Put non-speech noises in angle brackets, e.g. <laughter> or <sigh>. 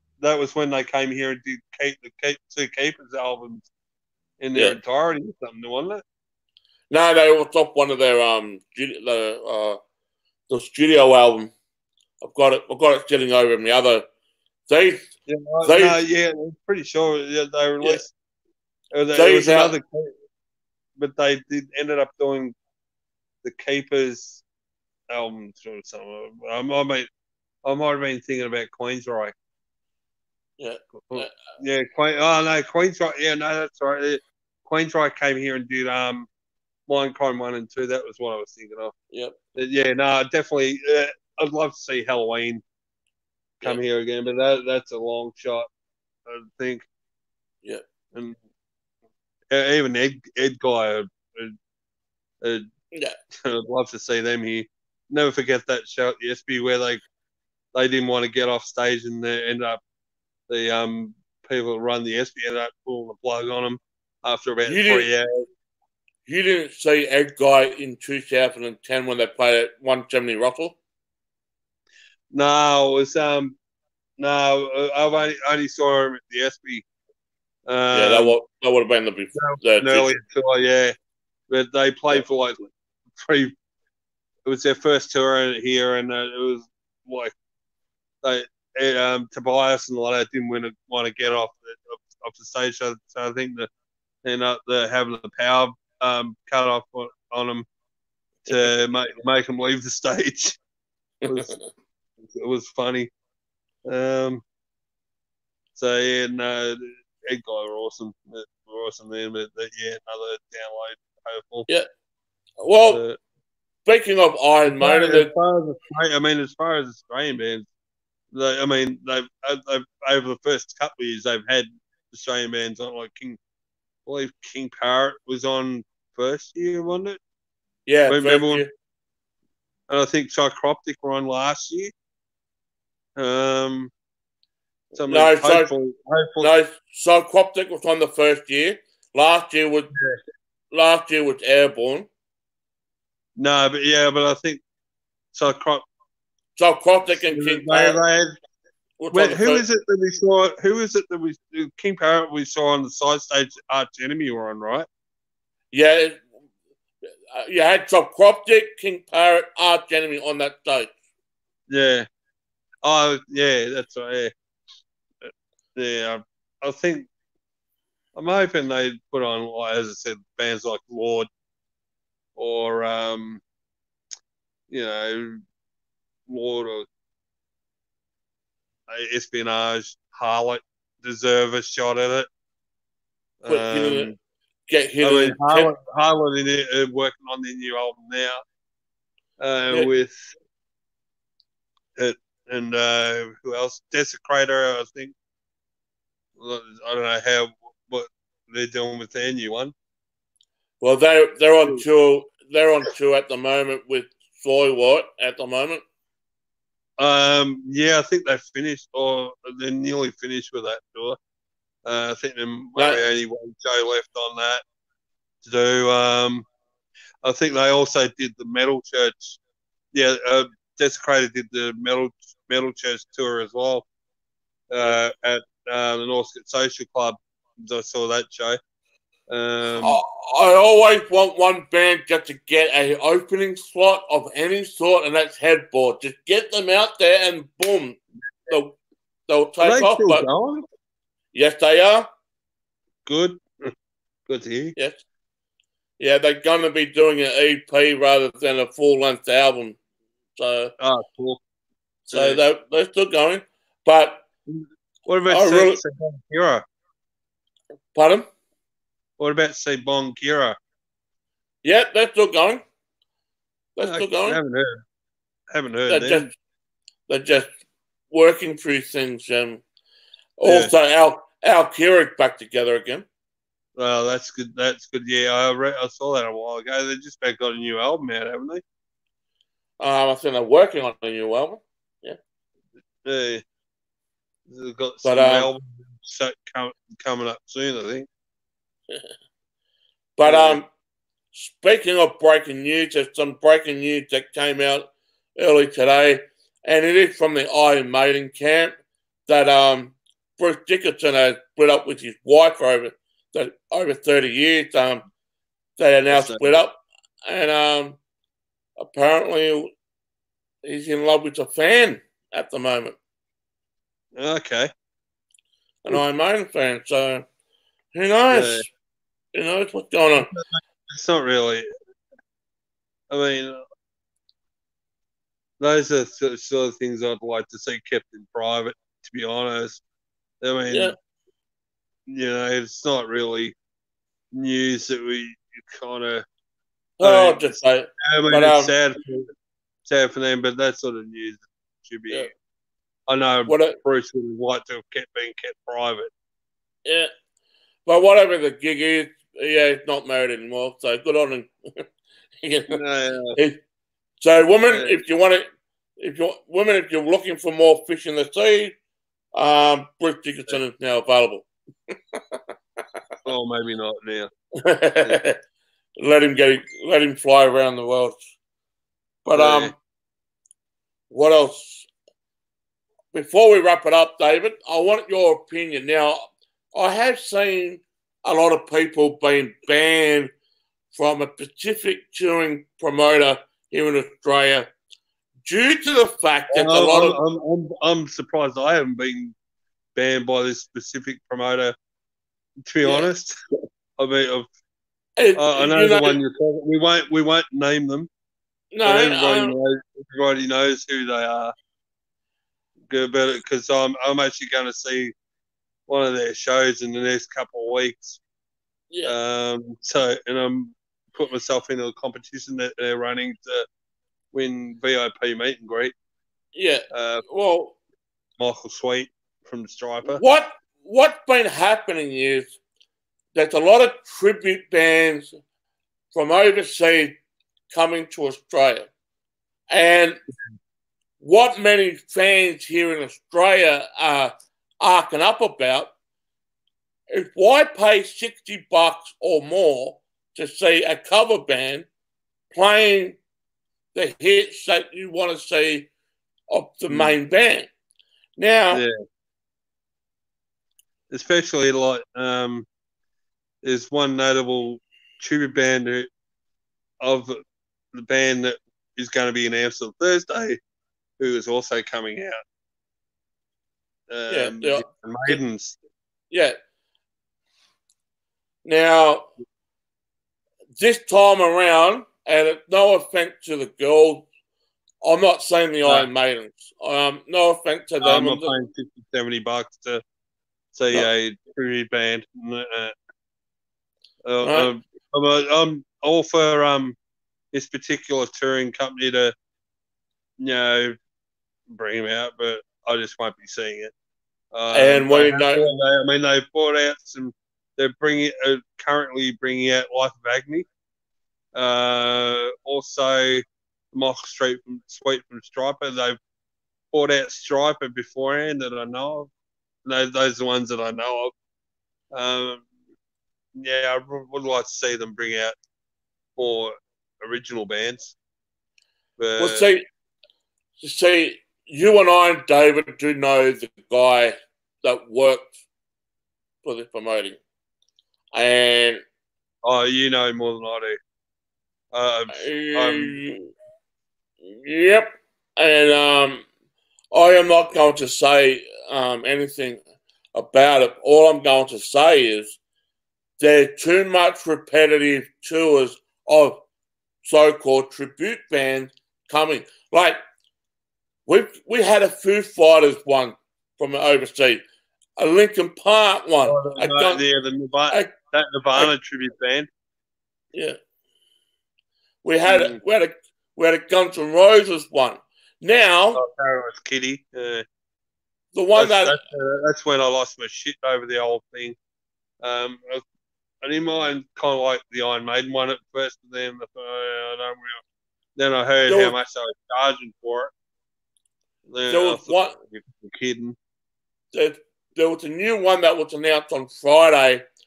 That was when they came here and did keep the keep two keepers albums in their Yeah. entirety or something, wasn't it? No, they was off one of their um the uh the studio album. I've got it. I've got it sitting over in the other. They Yeah, They- no, yeah, I'm pretty sure yeah, they released. It was, it They- was another, but they did ended up doing the keepers album or something. I, might, I might have been thinking about Queensryche. Yeah. yeah, Queen. Oh no, Queensryche. Yeah, no, that's right. Yeah. Queensryche came here and did um, Mindcrime one and two. That was what I was thinking of. Yep. But yeah, no, definitely. Uh, I'd love to see Helloween come here again, but that that's a long shot. I think. Yeah. And uh, even Ed Edguy, uh, uh, Yeah. <laughs> I'd love to see them here. Never forget that show at the Espy where they they didn't want to get off stage and they ended up the um people who run the Espy ended up pulling the plug on them after about You three hours. You didn't see Edguy in 2010 when they played at 170 Russell. No, it was um no, I've only, only saw him at the Espy. Um, yeah, that would that would have been the before. The, earlier tour, yeah. But they played for like three. It was their first tour here, and uh, it was like they um, Tobias and a lot of them didn't want to want to get off the off the stage, so, so I think that end up the having the power um, cut off on, on them to make make them leave the stage. <laughs> It was, it was funny. Um, so yeah, no, Edguy were awesome. They were awesome then, but but yeah, another download hopeful. Yeah. Well, Uh, speaking of Iron Maiden, as far as I mean, as far as Australian bands, they, I mean, they've, they've over the first couple of years they've had Australian bands on like King. I believe King Parrot was on first year, wasn't it? yeah, when- year. And I think Psychroptic were on last year. Um, so No, Psych- hopefully, hopefully, no, Psychroptic was on the first year. Last year was last year was Airborne. no, but yeah, but I think Psychroptic. Psychroptic and They, King they Parrot had was Wait, on the who is it that we saw? Who is it that we King Parrot we saw on the side stage? Arch Enemy were on, right? Yeah, it- uh, you had Psychroptic, King Parrot, Arch Enemy on that stage. Yeah. Oh, yeah, that's right. Yeah, yeah. I think I'm hoping they put on, like, as I said, bands like Lord or um, you know, Lord or uh, Espionage, Harlott deserve a shot at it. Put hit in Um. Get hit I in mean, Harlan, Harlan in it, uh, working on their new album now uh, Yeah. with it and uh, who else? Desecrator, I think. I don't know how what they're doing with their new one. Well, they they're on tour. They're on tour at the moment with Soy White at the moment. Um, yeah, I think they finished or they're nearly finished with that tour. Uh, I think there might be only one show left on that to do. Um, I think they also did the Metal Church. Yeah, uh, Desecrated did the Metal Metal Church tour as well uh, at uh, the Northcote Social Club. I saw that show. Um, I, I always want one band just to get a opening slot of any sort, and that's Headboard. Just get them out there, and boom, they'll they'll are take they off. still going? yes, they are. Good. <laughs> Good to hear. Yes. Yeah, they're going to be doing an EP rather than a full length album. So, Oh, cool. so Yeah. they're, they're still going. But, What about say, really? Bon pardon? What about say Bon Kira? Yeah, they're still going. I still going. haven't heard. Haven't heard They're them. just, they're just working through things. Um, Yeah. also, Al, Al Keurig back together again. Well, that's good. That's good. Yeah, I re- I saw that a while ago. They just about got a new album out, haven't they? Um, I think they're working on a new album. Yeah. Yeah. They've got But, some um, albums coming up soon, I think. <laughs> But Yeah. um, speaking of breaking news, there's some breaking news that came out early today, and it is from the Iron Maiden camp that um Bruce Dickinson has split up with his wife for over that over thirty years. Um, they are now That's split up, and um, apparently he's in love with a fan at the moment, Okay. an Iron Maiden fan. So who knows? Who knows what's going on? It's not really. I mean, those are sort of, sort of things I'd like to see kept in private. To be honest, I mean, Yeah. you know, it's not really news that we kind of. Oh, Right. just say I mean, But, it's um, sad, for, sad for them, but that sort of news should be. Yeah. I know what a, Bruce would have liked to have kept being kept private. yeah. But whatever the gig is, yeah, not married anymore. So good on him. <laughs> You know, No, he- so, women, Yeah. if you want to, if you women, if you're looking for more fish in the sea, um, Bruce Dickinson is now available. <laughs> oh, maybe not now. <laughs> let him get let him fly around the world. But Yeah. um, what else? Before we wrap it up, David, I want your opinion. Now, I have seen a lot of people being banned from a specific touring promoter here in Australia due to the fact that a I'm, lot of I'm, I'm, I'm surprised I haven't been banned by this specific promoter. To be Yeah. honest, I mean, I've, it- I I know, you the one you're talking. We won't, we won't name them. No, everybody um, knows. Everybody knows who they are. Good about it because I'm, I'm actually going to see one of their shows in the next couple of weeks. yeah, Um, so, and I'm putting myself into a competition that they're running to win VIP meet and greet. yeah. Uh, Well, Michael Sweet from Stryper. What what's been happening is there's a lot of tribute bands from overseas coming to Australia, and what many fans here in Australia are arcing up about is why pay sixty bucks or more to see a cover band playing the hits that you want to see of the Mm. main band. Now, Yeah. Especially like um, there's one notable tribute band who, of the band that is going to be announced on Thursday, who is also coming out. Um, yeah. the Maidens. Yeah. Now, this time around, and no offense to the girls, I'm not saying the No. Iron Maidens. Um, no offense to them. I'm not paying 50, 70 bucks to see No. a tribute band. Uh, uh, No. um, I'm, uh, I'm all for um, this particular touring company to, you know, bring them out, but I just won't be seeing it. Um, And we they they- I mean, they've brought out some. They're bringing uh, currently bringing out Life of Agony. Uh, also, Michael Street from Sweet from Stryper. They've brought out Stryper beforehand that I know of. Those, those are the ones that I know of. Um, yeah, I would would like to see them bring out more original bands. But well, see, see, you and I, David, do know the guy that works for the promoting. And oh, you know more than I do. Uh, Um, yep. And um, I am not going to say um, anything about it. All I'm going to say is there are too much repetitive tours of so-called tribute bands coming. Like we we had a Foo Fighters one from overseas, a Linkin Park one, oh, a no, Gun- yeah, the Nirvana, I- that Nirvana tribute band. Yeah. We had Mm. a, we had a we had a Guns N' Roses one. Now Oh, Kitty. Uh, the one that's, that that's, uh, that's when I lost my shit over the whole thing. Um, I, I didn't mind kind of like the Iron Maiden one at first, but then the, uh, I don't really. Then I heard how was- much I was charging for it. There was one- "You're kidding. there, there was a new one that was announced on Friday